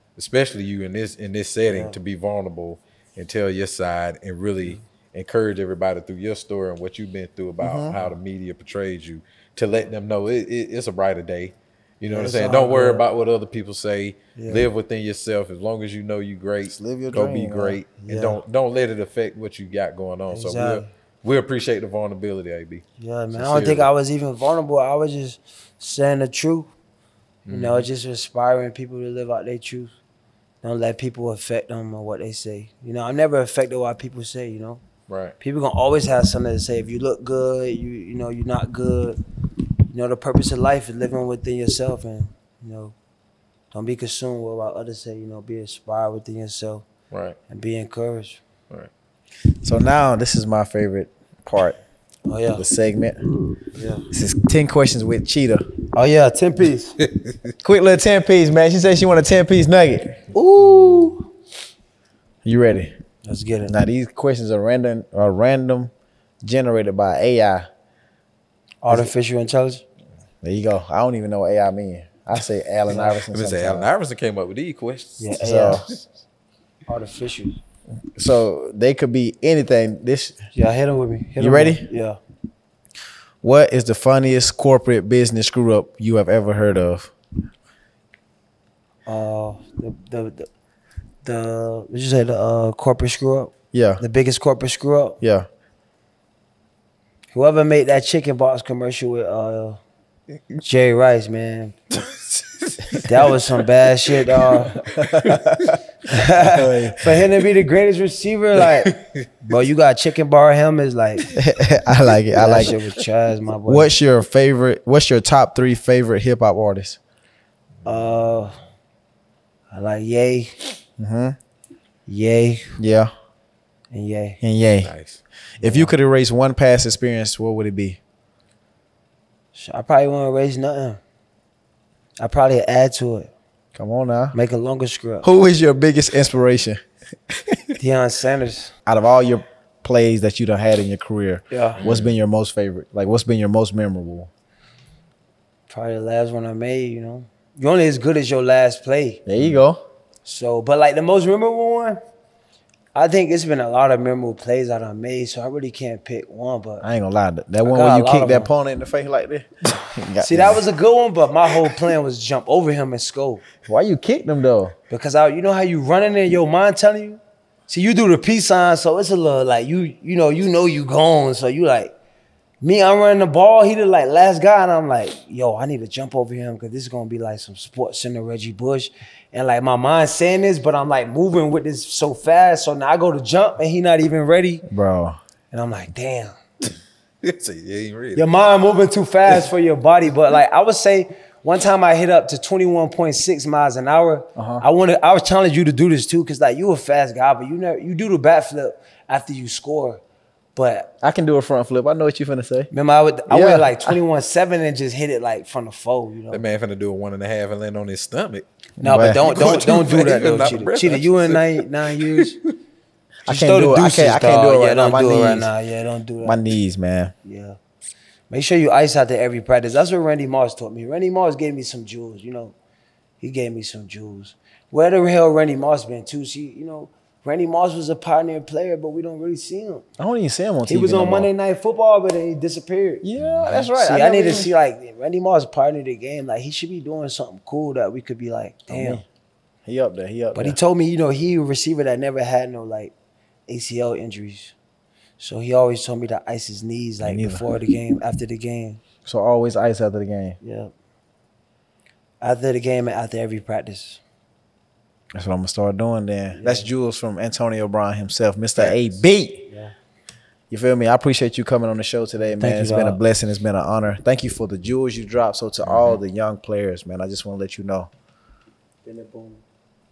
especially you in this in this setting, to be vulnerable and tell your side and really encourage everybody through your story and what you've been through about mm-hmm. how the media portrays you to let them know it, it, it's a brighter day. You know what I'm saying? Don't worry good. about what other people say. Yeah. Live within yourself. As long as you know you're great, Just live your go dream, be great, Yeah. and don't don't let it affect what you got going on. So we we appreciate the vulnerability, AB. Yeah, man. I don't think I was even vulnerable. I was just saying the truth. You know, mm-hmm. just inspiring people to live out their truth. Don't let people affect them or what they say. You know, I'm never affected by what people say. You know, Right. people gonna always have something to say. If you look good, you you know you're not good. You know, the purpose of life is living within yourself, and you know, don't be consumed with what others say. You know, be inspired within yourself Right. and be encouraged. Right. So now this is my favorite part Oh of yeah, the segment. yeah. This is 10 questions with Cheetah. Oh yeah, ten piece. Quick little 10 piece, man. She said she want a 10 piece nugget. Ooh. You ready? Let's get it. Now these questions are random are random generated by AI. Artificial intelligence. There you go. I don't even know what AI mean. I say Allen Iverson. Let me say, Allen. Iverson came up with these questions. Yeah, So- AI. Artificial. So they could be anything. This Yeah, hit him with me. Hit You ready? up. Yeah. what is the funniest corporate business screw up you have ever heard of? Uh, the the the, the what you say the uh, corporate screw up, Yeah. the biggest corporate screw up. Yeah. Whoever made that chicken box commercial with uh Jerry Rice, man, that was some bad shit, dog. For him to be the greatest receiver, like, bro, you got chicken bar helmets, like, I like it. I like shit it. was trash, my boy. What's your favorite what's your top three favorite hip hop artists? Uh, I like Ye, Mhm. Ye, Yeah. and Ye. And yay. Nice. If you could erase one past experience, what would it be? I probably won't erase nothing. I probably add to it, Come on now. make a longer script. Who is your biggest inspiration Deion Sanders. out of all your plays that you done had in your career? Yeah. What's been your most favorite? Like what's been your most memorable? Probably the last one I made, you know. You're only as good as your last play. There you go. So, but like the most memorable one, I think it's been a lot of memorable plays that I made, so I really can't pick one. But I ain't gonna lie. That one where you kicked that opponent in the face like this. see, that was a good one, but my whole plan was jump over him and score. why you kicked him though. Because I, you know how you running in your mind telling you. See, you do the peace sign, so it's a little like you, you know, you know you gone, so you like. Me, I'm running the ball. He the like last guy, and I'm like, yo, I need to jump over him because this is gonna be like some sports center Reggie Bush, and like my mind saying this, but I'm like moving with this so fast. So now I go to jump, and he not even ready, Bro. and I'm like, damn. so you ain't ready. Your mind moving too fast for your body. But like I would say, one time I hit up to 21.6 miles an hour. Uh-huh. I want to. I would challenge you to do this too, cause like you a fast guy, but you never you do the backflip after you score. But I can do a front flip. I know what you're finna say. remember, I would I Yeah. went like 21 7 and just hit it like from the foe. You know. That man finna do a one and a half and land on his stomach. No, but But- don't don't don't do that though, Cheetah. Cheetah, you in nine nine years. I can't do the it. I can't, I can't do it right yeah, now. don't My do it right knees. now. Yeah, don't do that. My knees, man. Yeah. Make sure you ice out to every practice. That's what Randy Moss taught me. Randy Moss gave me some jewels, you know. He gave me some jewels. Where the hell Randy Moss been too? See, you know, Randy Moss was a pioneer player, but we don't really see him. I don't even see him on TV. He was no on more. Monday Night Football, but then he disappeared. Yeah, that's right. See, I, never need to see like Randy Moss pioneered the game. Like he should be doing something cool that we could be like, oh, damn. He up there. He up But there. he told me, you know, he a receiver that never had no like ACL injuries. So he always told me to ice his knees like before the game, after the game. so always ice after the game. Yeah. After the game and after every practice. That's what I'm gonna start doing then. That's jewels from Antonio Brown himself, Mr. AB. Yeah. You feel me? I appreciate you coming on the show today, man. you, it's been a blessing. It's been an honor. Thank you for the jewels you dropped. So to all mm-hmm. the young players, man, I just want to let you know,